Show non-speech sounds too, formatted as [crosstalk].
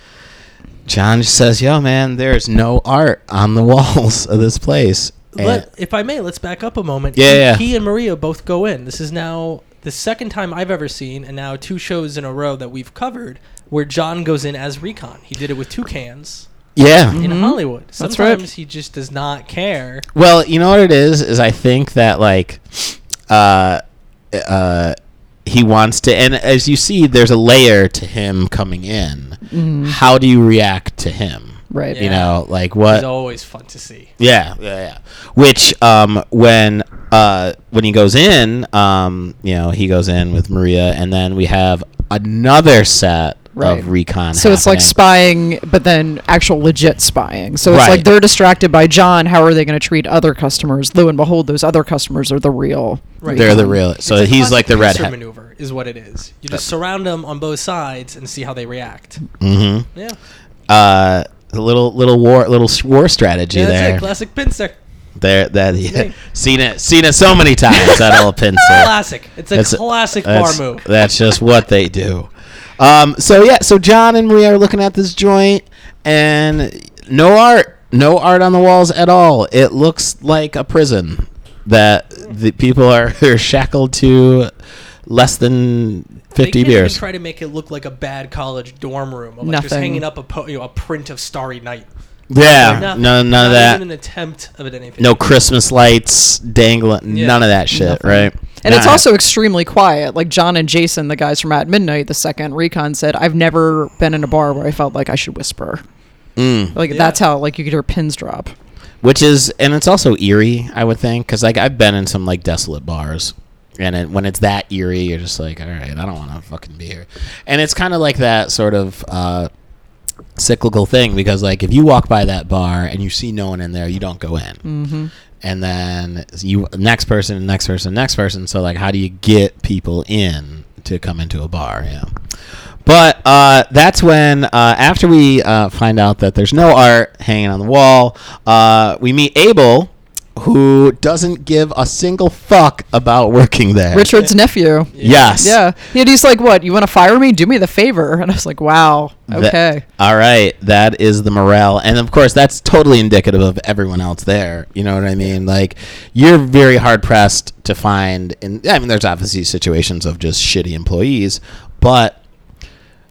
John just says, "Yo, man, there's no art on the [laughs] walls of this place." And- Let, if I may, let's back up a moment. Yeah, He- yeah. He and Maria both go in. This is now the second time I've ever seen, and now two shows in a row that we've covered where John goes in as Recon. He did it with two cans yeah. in Hollywood. Sometimes Mm-hmm. right. he just does not care. Well, you know what it is is I think that like, uh, uh, he wants to, and as you see, there's a layer to him coming in. How do you react to him? Right. You Yeah. know, like what? It's always fun to see. Yeah, yeah, yeah. Which um, when uh, when he goes in, um, you know, he goes in with Maria, and then we have another set Right. of recon. So it's like happening. spying, but then actual legit spying. So it's Right. like they're distracted by John. How are they going to treat other customers? Lo and behold, those other customers are the real. Right. They're the real. It's So a he's like the classic pincer redhead. maneuver is what it is. You just surround them on both sides and see how they react. Mm-hmm. Yeah, Uh, a little little war little s- war strategy yeah that's there. it. Classic pincer. there that [laughs] yeah. Yeah. seen it seen it so many times [laughs] that old pencil. Classic. It's a That's a- classic bar That's, move. that's just what they do. Um, so yeah, so John and Maria are looking at this joint, and no art, no art on the walls at all. It looks like a prison that the people are, [laughs] are shackled to less than fifty they can't even beers. Try to make it look like a bad college dorm room. Of like just Nothing. hanging up a po- you know, a print of Starry Night. Yeah, Like nothing. no, none Not of that. Even an attempt of it anything. No Christmas lights dangling. Yeah. None of that shit. Nothing. Right. And it's Nah. also extremely quiet. Like John and Jason, the guys from At Midnight, the second recon said, I've never been in a bar where I felt like I should whisper. Mm. Like Yeah. that's how like you could hear pins drop. which is and it's also eerie i would think because like i've been in some like desolate bars and it, when it's that eerie you're just like all right i don't want to fucking be here and it's kind of like that sort of uh cyclical thing because like if you walk by that bar and you see no one in there you don't go in Mm-hmm. and then you next person next person next person so like how do you get people in to come into a bar yeah but uh, that's when uh, after we uh, find out that there's no art hanging on the wall uh, we meet abel who doesn't give a single fuck about working there Richard's nephew. yes Yeah. And he's like, What, you want to fire me? Do me the favor. And I was like, Wow. That- Okay. all right. That is the morale. And of course, that's totally indicative of everyone else there. You know what I mean? Like, you're very hard pressed to find. And I mean, there's obviously situations of just shitty employees, but